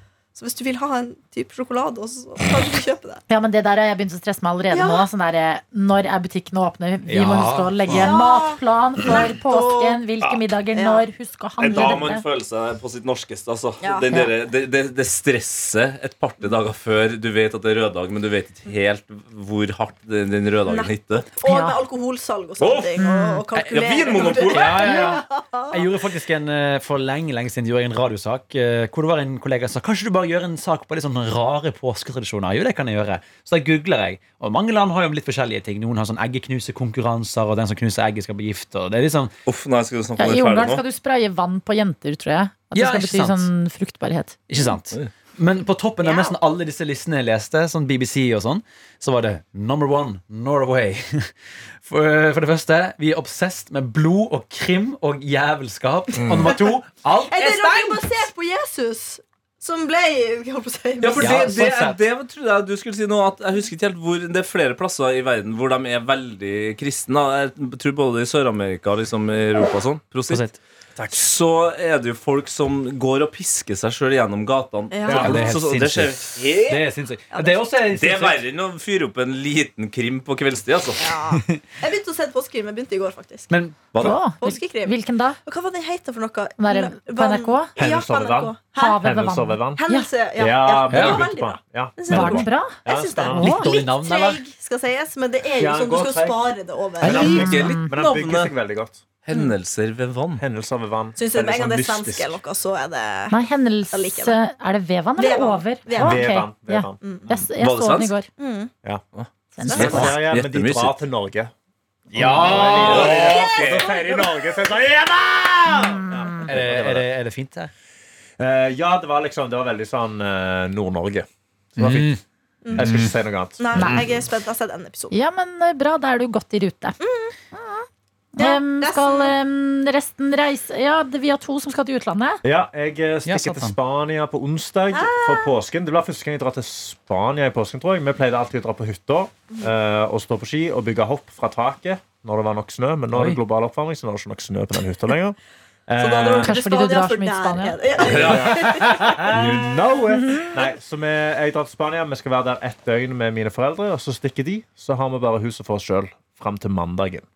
Så hvis du vil ha en type sjokolade, også, så kan du kjøpe det. Ja, men det der har jeg begynt å stresse meg allerede Ja. nå. Sånn der, eh, når er butikkene åpne? Vi Ja. må huske å legge en Ja. matplan for påsken. Hvilke Ja. middager Ja. når? Husk å Det er da handle man dette. føler seg på sitt norskeste. Altså. Ja. Den derre- det, det, det stresset et par-tre dager før du vet at det er røddag, men du vet ikke helt hvor hardt den, den røddagen hitter. Og Ja. med alkoholsalg og sånne Åh! ting. Og, og Ja, kalkulere. Vinmonopol! Ja, ja, ja. Jeg gjorde faktisk en eh, for lenge lenge siden gjorde jeg en radiosak eh, hvor det var en kollega som sa kanskje du bare gjør en sak på litt sånn rare påsketradisjoner. Jo, det kan jeg gjøre. Så da googler jeg. Og mange land har jo litt forskjellige ting. Noen har sånn eggeknusekonkurranser, og den som knuser egget, skal bli gift. Og det er liksom Uff, nei, skal du snakke Ja, om I det Ungarn ferdig nå? skal du spraye vann på jenter, tror jeg. At det Ja, skal ikke bety sant. sånn fruktbarhet. Ikke sant? Men på toppen av Ja. nesten alle disse listene jeg leste, sånn BBC og sånn, så var det number one Norway. For, for det første, vi er obsessed med blod og krim og jævelskap. Og nummer to, alt Er er det noe stengt! basert på Jesus? Som ble jeg holdt på å si, Ja, for det, Ja, det, sånn er- sett. det trodde jeg du skulle si nå. At jeg husker ikke helt hvor Det er flere plasser i verden hvor de er veldig kristne. da. Jeg tror både i Sør-Amerika og liksom i Europa og sånn. Prosit. Prosit. Så er det jo folk som går og pisker seg sjøl gjennom gatene. Ja. Ja, det er helt Så- så- det skjer sinnssykt. Det er sinnssykt. Det er også Det er sinnssykt. verre enn å fyre opp en liten krim på kveldstid, altså. Ja. Jeg begynte å se påskekrim. Jeg begynte i går, faktisk. Men Hva da? Å, hvil- Påskekrim. hvilken da? Og hva var den heita for noe? Den der på Vann- NRK? Ja, Hendelse på NRK. over vann. Hæ? Havet ved Hendelse vann. over vann. Hendelse, ja. Ja, ja, men Den var du begynte veldig på. bra. Ja. Den synes jeg Var var den god. bra? Ja, Jeg synes det spennende. var Litt dårlig navn, eller? treig, skal sies, men det er jo Ja, sånn du godt skal treig. spare det over. Men Ja. den bygger litt Men den bygger navnet. seg veldig godt. Hendelser ved vann. Hendelser ved vann. Syns jeg med en gang det Veldig er sånn svensk eller noe, så er det Nei, Da liker jeg hendelse det. Er det Vevan eller Vevan. Over? Vevan. Å, ok. Ved vann. Ved Ja. vann. Jeg, s- jeg Var det så den i svensk? går. mm. Yes. Ja, ja, men de Jettemysigt. drar til Norge. ja! Og så sier de Norge, så er det sånn Ja da! Ja. Er det, er det, er det fint her? Eh, ja, det var liksom Det var veldig sånn eh, Nord-Norge. Så det var fint. Mm. Jeg skal ikke si noe annet. Nei, jeg er spent. Jeg har sett en episode. Ja, men eh, bra, da er du godt i rute. Ja, Em, resten- skal em, resten reise Ja, det- vi har to som skal til utlandet. Ja, jeg eh, Ja, stikker satan. til Spania på onsdag Ah! for påsken. Det blir første gang jeg drar til Spania i påsken, tror jeg. Vi pleide alltid å dra på hytta eh, og stå på ski og bygge hopp fra taket når det var nok snø, men nå er Oi. det global oppvarming, så nå er det ikke nok snø på den hytta lenger. Så da drar Eh, dere til Kanskje fordi du Spania, drar så for mye til der Spania. er det- Ja. you know it! Mhm. Nei, så vi, jeg drar til Spania. Vi skal være der ett døgn med mine foreldre, og så stikker de. Så har vi bare huset for oss sjøl fram til mandagen.